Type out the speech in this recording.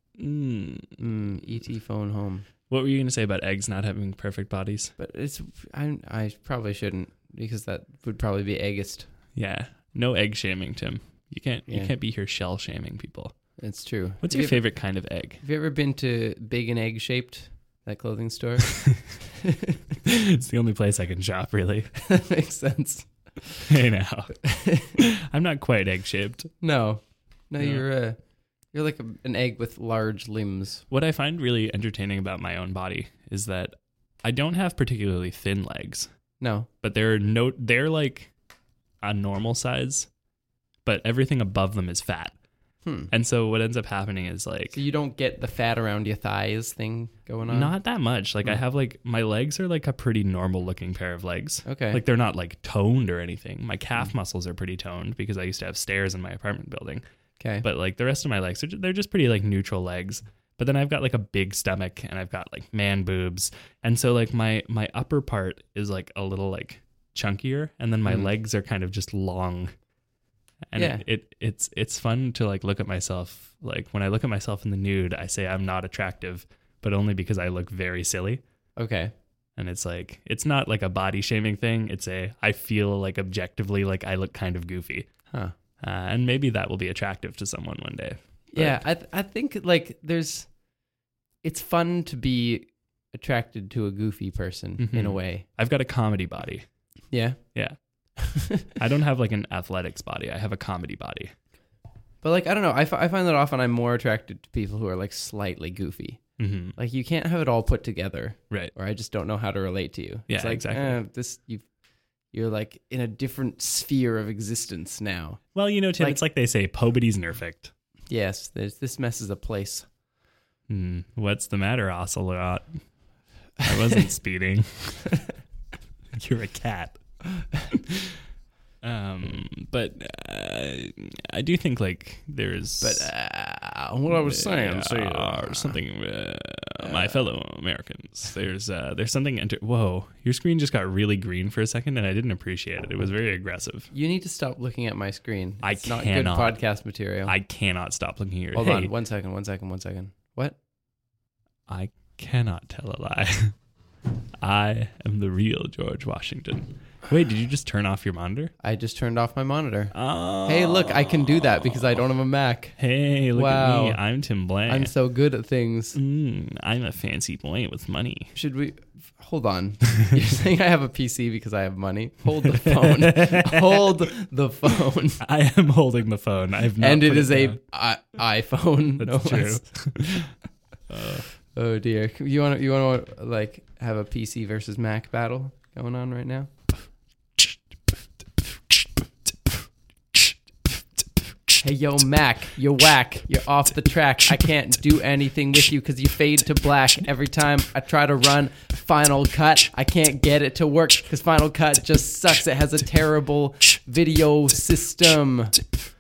Mm. Mm, Et phone home. What were you going to say about eggs not having perfect bodies? But it's I I probably shouldn't because that would probably be eggist. Yeah, no egg shaming, Tim. You can't. Yeah. You can't be here shell shaming people. It's true. What's Have your you- favorite kind of egg? Have you ever been to Big and Egg Shaped, that clothing store? it's the only place I can shop, really. that makes sense. Hey, now I'm not quite egg shaped. No, no, No. you're uh, you're like a, an egg with large limbs. What I find really entertaining about my own body is that I don't have particularly thin legs, No, but they're no, they're like a normal size, but everything above them is fat. hmm. And so what ends up happening is like So you don't get the fat around your thighs thing going on. Mm. not that much. Like I have like my legs are like a pretty normal looking pair of legs. okay. Mm. Like they're not like toned or anything. My calf muscles are pretty toned because I used to have stairs in my apartment building. okay. But like the rest of my legs, are ju- they're just pretty like neutral legs. But then I've got like a big stomach and I've got like man boobs, and so like my my upper part is like a little like chunkier, and then my Mhm. legs are kind of just long. And Yeah. it, it it's it's fun to like look at myself. Like when I look at myself in the nude, I say I'm not attractive, but only because I look very silly. okay. And it's like it's not like a body shaming thing. It's a I feel like objectively like I look kind of goofy, Huh. uh, and maybe that will be attractive to someone one day. Yeah, I th- I think like there's, it's fun to be attracted to a goofy person in a Mhm. way. I've got a comedy body. Yeah. Yeah. I don't have like an athletics body. I have a comedy body. But like I don't know, I, f- I find that often I'm more attracted to people who are like slightly goofy. Mm-hmm. Like you can't have it all put together, Right. or I just don't know how to relate to you. Yeah, it's like, exactly. eh, this you, you're like in a different sphere of existence now. Well, you know, Tim, Like- it's like they say, "Poverty's nerfect." Yes, there's, this mess is a place. Hmm. what's the matter, Ocelot? I wasn't speeding. You're a cat. um, but uh, I do think like there's, But uh, what I was saying, so or something. Uh, my fellow Americans, there's uh, there's something. Enter- Whoa, your screen just got really green for a second, and I didn't appreciate it. It was very aggressive. you need to stop looking at my screen. I It's not cannot. good podcast material. I cannot stop looking at your. Hold hey, on, one second, one second, one second. What? I cannot tell a lie. I am the real George Washington. Wait, did you just turn off your monitor? I just turned off my monitor. Oh, Hey, look, I can do that because I don't have a Mac. Hey, look Wow. at me. I'm Tim Bland. I'm I'm, so good at things. mm, I'm a fancy boy with money. Should we hold on? You're saying I have a PC because I have money. Hold the phone. hold the phone. I am holding the phone. I've not and it put is a down. I- iPhone. That's no true. less. Oh dear. You want to you want to like have a PC versus Mac battle going on right now? Hey, yo, Mac, you're whack. You're off the track. I can't do anything with you because you fade to black every time I try to run Final Cut. I can't get it to work because Final Cut just sucks. It has a terrible video system.